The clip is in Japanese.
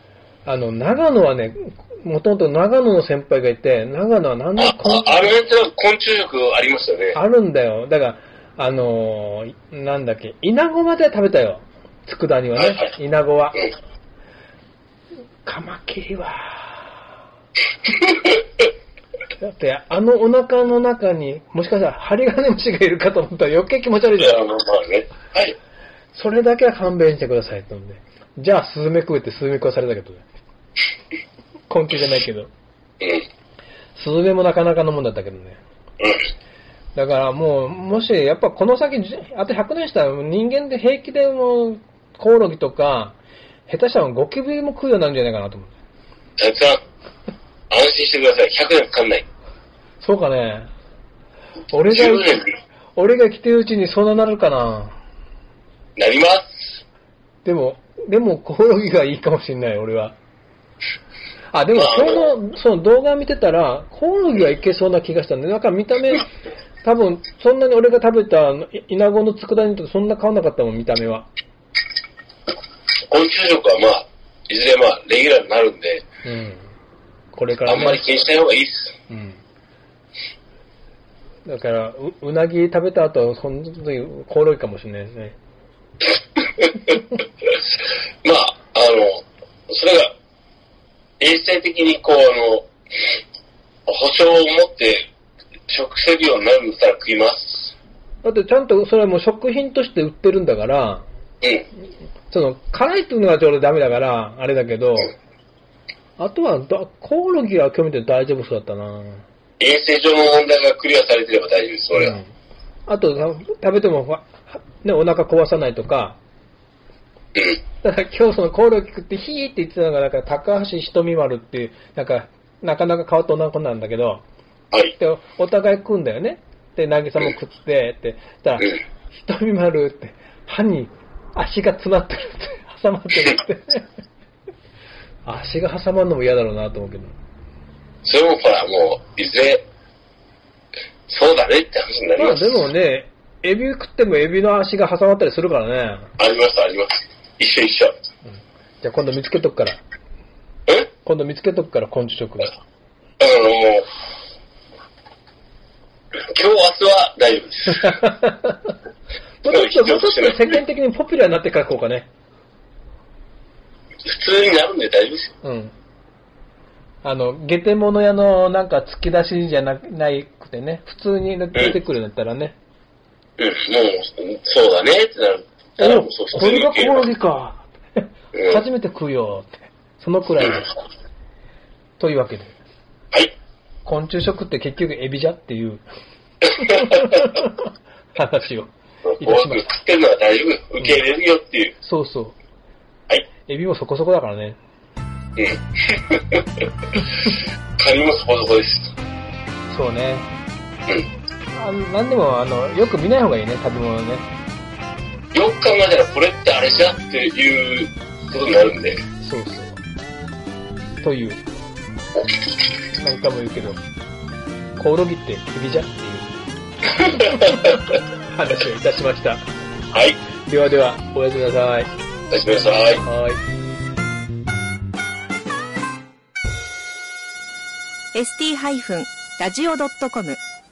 た。あの、長野はね、もともと長野の先輩がいて、長野は何あで、こんああれって昆虫食ありましたね。あるんだよ。だから、あのー、なんだっけ、イナゴまでは食べたよ。佃煮ははいねは、いイナゴはう。ん。カマキリは。だって、あのお腹の中に、もしかしたら針金虫がいるかと思ったら余計気持ち悪いいじゃや、ん。まあまあね。はい。それだけは勘弁してくださいって思って。じゃあ、スズメ食えってスズメ食わされたけどね。根気じゃないけど。うん。スズメもなかなかのもんだったけどね。だからもう、もし、やっぱこの先、じあと100年したら人間で平気でもう、コオロギとか、下手したらゴキブリも食うようになるんじゃないかなと思う。うん。やつさん、安心してください。100年かかんない。そうかね。俺が10、年に俺が来てるうちにそんななるかな。なります。でも、でもコオロギがいいかもしんない、俺は。あ、でもまあその、その動画見てたら、コオロギはいけそうな気がしたんで、なんか見た目、多分、そんなに俺が食べたあのイイナゴの佃煮とそんな変わんなかったもん、見た目は。昆虫食はまあ、いずれまあ、レギュラーになるんで、うん。これからあねんまり気にしない方がいいっす。 うん。だから、う、うなぎ食べた後、その時、コオロギかもしれないですね。まあ、あの、それが、衛生的にこう、あの、保証を持って食せるようになるんだったら食います。だってちゃんとそれはもう食品として売ってるんだから、うん。その、辛いっていうのがちょうどダメだから、あれだけど、あとはだ、コオロギは今日見て大丈夫そうだったな衛生上の問題がクリアされてれば大丈夫です、それは。うんあと、さ食べても、わね、お腹壊さないとか、うん。だから今日そのコオロギ食ってヒーって言ってたのが、なんか高橋ひとみ丸っていう、なんか、なかなか変わった女の子なんだけど、はい。で、お互い食うんだよね。で、渚も食って、って、したら、うん。ひとみ丸って、歯に足が詰まってるって、挟まってるって。足が挟まるのも嫌だろうなと思うけど。それもほら、もう、いずれ、そうだねって話になりまあます。でもね、エビ食ってもエビの足が挟まったりするからね。あります、あります。一緒一緒。じゃあ今度見つけとくから。え今度見つけとくから、昆虫食が。だからもう、今日、明日は大 丈夫です。もうちょっと、もうちょっと世間的にポピュラーになってからこうかね。普通になるんで大丈夫ですよ。うん。あの、下手物屋のなんか突き出しじゃなないくてね、普通に出てくるんだったらね。うん、もう、そうだねってなる。だからおもうそう、これが普通に受け入れまコオロすギか。うん初めて食うよって。そのくらいです。というわけで、はい。昆虫食って結局エビじゃっていう 話をいたしました。怖く食ってるのは大丈夫。受け入れるよっていう。そうそう。はい。エビもそこそこだからね。うん。 カニもそこそこです。そうね。あなんでも、あの、よく見ない方がいいね、食べ物ね。よく考えたらこれってあれじゃんっていうことになるんで。そうそう。という。何回も言うけど、コオロギってエビじゃっていう 話をいたしました。はい。ではでは、おやすみなさい。おやすみなさい。はい。 ST-radio.com